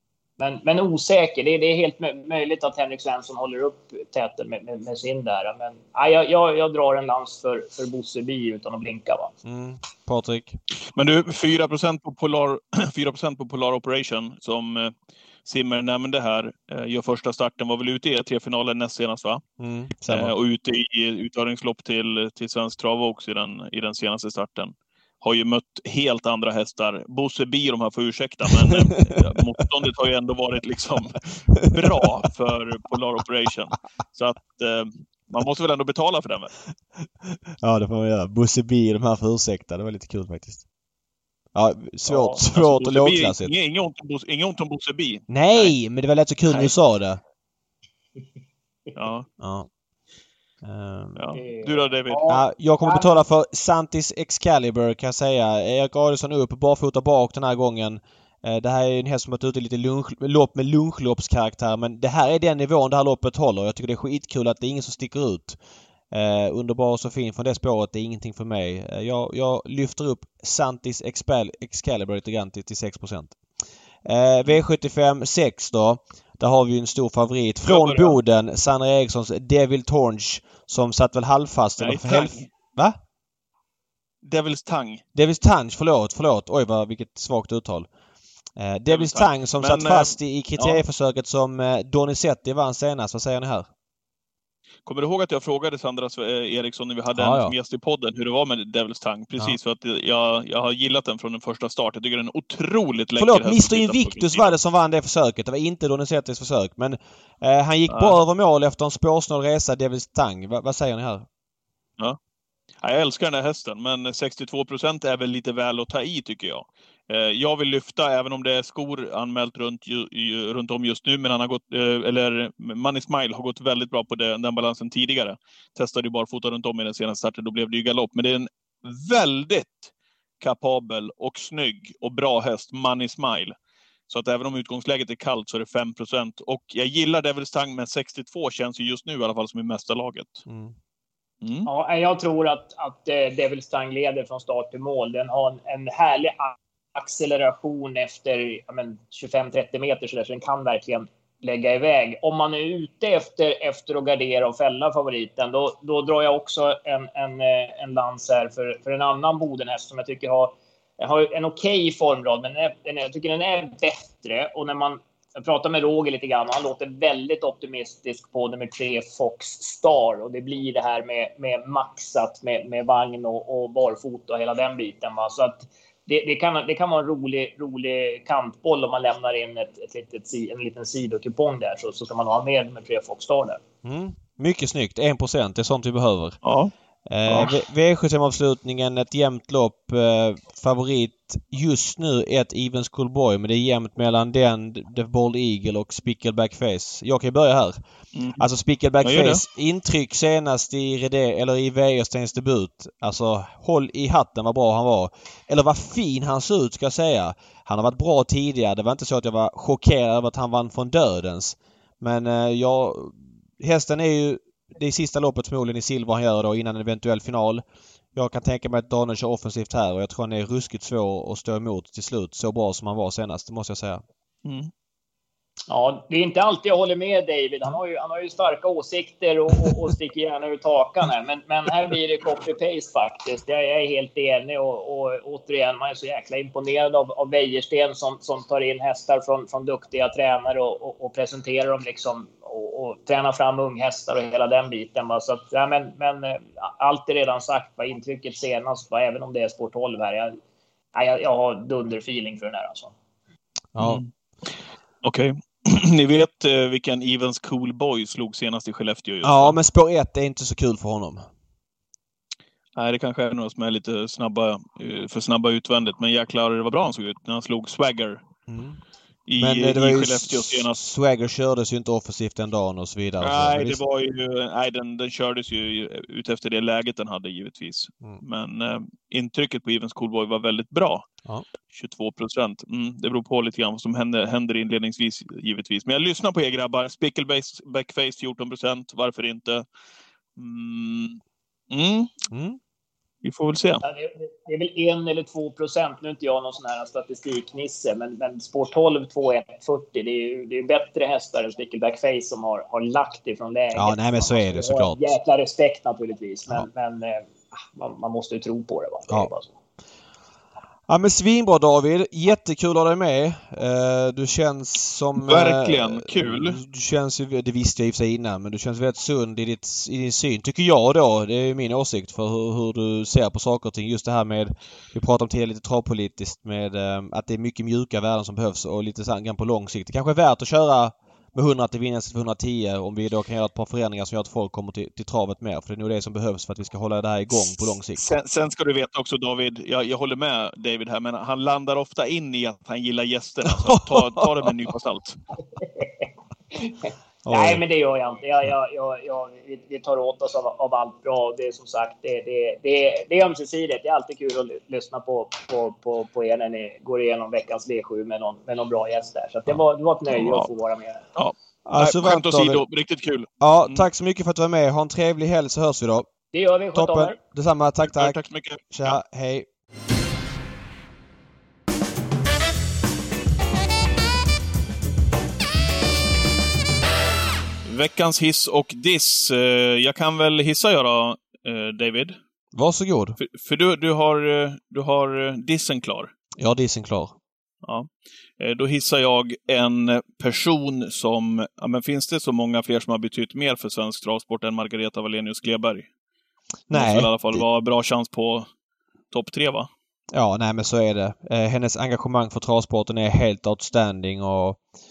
Men, men osäker. Det, det är helt möjligt att Henrik Svensson håller upp täten med, med, med, sin där. Men nej, jag, jag, jag drar en lans för, för Bosse Bi utan att blinka. Va? Mm. Patrik? Men du, 4 på Polar, 4% på Polar Operation som eh, Simmer nämnde här, eh, gör första starten, var väl ute i E3-finalen näst senast va? Mm, eh, och ute i uttagningslopp till, till Svensk Trav också i den, i den senaste starten har ju mött helt andra hästar. Bosse Bi, de får ursäkta, men eh, motståndet har ju ändå varit liksom bra för Polar Operation. Så att eh, man måste väl ändå betala för den väl? Ja, det får man göra. Bosse Bi, de här får ursäkta. Det var lite kul faktiskt. Ja, svårt, ja, svårt alltså, och lågklassigt. Inget ont om Bosse Bi. Nej, Nej, men det var lätt så kul när du sa det. Ja. ja. Um, ja. Du då David? Ja, jag kommer betala för Santis Excalibur kan jag säga. Erik Adielsson upp barfota bak den här gången. Eh, det här är en häst som varit ute i lite lunch, lopp med lunchloppskaraktär men det här är den nivån det här loppet håller. Jag tycker det är skitkul att det är ingen som sticker ut. Eh, underbar och så fin från det spåret, det är ingenting för mig. Eh, jag, jag lyfter upp Santis Excalibur lite grann till, till 6 eh, V75 6 då. Där har vi en stor favorit från Boden. Sandra Erikssons Devil Tornch som satt väl halvfast. Nej, eller Va? Devils Tang. Devils Tang, förlåt, förlåt. Oj vad, vilket svagt uttal. Eh, Devils Tang som Men, satt fast i, i kriterieförsöket ja. som eh, Donizetti vann senast. Vad säger ni här? Kommer du ihåg att jag frågade Sandra eh, Eriksson när vi hade ja, en ja. gäst i podden hur det var med Devil's Tongue? Precis, ja. för att jag, jag har gillat den från den första start. Jag tycker den är otroligt läcker. Förlåt, Mr Invictus var det som vann det försöket. Det var inte Donizettis försök. Men eh, han gick bra över mål efter en spårsnål resa, Devil's Tongue. Va, vad säger ni här? Ja. Jag älskar den här hästen, men 62 procent är väl lite väl att ta i tycker jag. Eh, jag vill lyfta, även om det är skor anmält runt, runt om just nu, men han har gått, eh, eller Money Smile har gått väldigt bra på den, den balansen tidigare. Testade ju barfota runt om i den senaste starten, då blev det ju galopp. Men det är en väldigt kapabel och snygg och bra häst, Money Smile. Så att även om utgångsläget är kallt så är det 5 Och jag gillar Devil's Tang, men 62 känns ju just nu i alla fall som i mästarlaget. Mm. Mm. Ja, jag tror att, att eh, Devil's Tang leder från start till mål. Den har en, en härlig acceleration efter 25-30 meter så, där, så den kan verkligen lägga iväg. Om man är ute efter, efter att gardera och fälla favoriten, då, då drar jag också en, en, eh, en lans här för, för en annan Bodenhäst som jag tycker har, har en okej okay formrad, men den är, jag tycker den är bättre. Och när man jag pratade med Roger lite grann och han låter väldigt optimistisk på nummer tre Fox Star och det blir det här med, med maxat med, med vagn och, och barfota och hela den biten. Va? Så att det, det, kan, det kan vara en rolig, rolig kantboll om man lämnar in ett, ett litet, en liten sidokupong där så, så ska man ha med nummer tre Fox där. Mm. Mycket snyggt. 1 procent. Det är sånt vi behöver. Ja. Eh, V75-avslutningen, ett jämnt lopp. Eh, favorit just nu ett Even Schoolboy men det är jämnt mellan den, The Bold Eagle och Spickleback Face. Jag kan ju börja här. Mm. Alltså Spickleback Face intryck senast i Redé, eller i Wäjerstens debut. Alltså håll i hatten vad bra han var. Eller vad fin han såg ut ska jag säga. Han har varit bra tidigare. Det var inte så att jag var chockerad över att han vann från dödens. Men eh, jag... Hästen är ju det är sista loppet förmodligen i silver han gör då innan en eventuell final. Jag kan tänka mig att Daniel kör offensivt här och jag tror han är ruskigt svår att stå emot till slut. Så bra som han var senast, måste jag säga. Mm. Ja, det är inte alltid jag håller med David. Han har ju, han har ju starka åsikter och, och, och sticker gärna ut hakan här. Men, men här blir det copy-paste faktiskt. Jag, jag är helt enig och, och återigen, man är så jäkla imponerad av, av Wäjersten som, som tar in hästar från, från duktiga tränare och, och, och presenterar dem liksom och, och tränar fram unghästar och hela den biten. Va? Så att, ja, men, men eh, allt är redan sagt. Va? Intrycket senast, va? även om det är sport 12 här. Jag, jag, jag har dunderfeeling för den här alltså. Ja. Mm. Okej. Okay. Ni vet eh, vilken Evans Cool Boy slog senast i Skellefteå? Just ja, men spår 1 är inte så kul för honom. Nej, det kanske är några som är lite snabba, eh, för snabba utvändigt. Men jäklar det var bra han såg ut när han slog Swagger Mm. I, Men eh, det i var ju Skellefteå senast. Swagger kördes ju inte offensivt den dagen och så vidare. så, Nej, men det visst. var ju, nej den, den kördes ju ut efter det läget den hade givetvis. Mm. Men eh, intrycket på Evens Coolboy var väldigt bra. Ja. 22 procent. Mm, det beror på lite grann vad som händer, händer inledningsvis givetvis. Men jag lyssnar på er grabbar. Spicklebackface 14 procent. Varför inte? Mm. Mm, Mm. Vi får väl se. Ja, det, det är väl en eller två procent. Nu är inte jag någon sån här statistiknisse, men, men Sport 12 2140. Det är ju det är bättre hästar än Stickleback Face som har, har lagt ifrån läget. Ja, nej, men så är det såklart. Jäkla respekt naturligtvis, men, Ja. men eh, man, man måste ju tro på det. Va? Det Ja. Ja men svinbra David! Jättekul att ha dig med. Eh, Du känns som... eh, Verkligen kul. Du känns ju, det visste jag i och för sig innan, men du känns väldigt sund i, ditt, i din syn. Tycker jag då. Det är min åsikt för hur, hur du ser på saker och ting. Just det här med, vi pratade om tidigare lite travpolitiskt med eh, att det är mycket mjuka värden som behövs och lite grann på lång sikt. Det kanske är värt att köra med 100 till vinst för 110 om vi då kan göra ett par förändringar som gör att folk kommer till, till travet mer. För det är nog det som behövs för att vi ska hålla det här igång på lång sikt. Sen, sen ska du veta också David, jag, jag håller med David här, men han landar ofta in i att han gillar gästerna. Så ta, ta det med en nypa salt. Nej, men det gör jag inte. Jag, jag, jag, jag, vi, vi tar åt oss av, av allt bra. Det är som sagt, det, det, det, det är ömsesidigt. Det är alltid kul att ly- lyssna på, på, på, på er när ni går igenom veckans V7 med någon, med någon bra gäst där. Så att det, var, det var ett nöje att få vara med. Ja. Alltså, Nej, skämt åsido, riktigt kul. Ja, Mm. tack så mycket för att du var med. Ha en trevlig helg så hörs vi då. Det gör vi. Toppen. Detsamma. Tack, tack. Tack så mycket. Tja, hej. Veckans hiss och diss. Eh, Jag kan väl hissa jag då, eh, David? Varsågod. För, för du, du har, eh, du har dissen klar. Har dissen klar. Ja. Då hissar jag en person som, ja men finns det så många fler som har betytt mer för svensk travsport än Margareta Wallenius Kleberg? Det måste Nej. i alla fall vara bra chans på topp tre, va? Ja, nej men så är det. Hennes engagemang för travsporten är helt outstanding och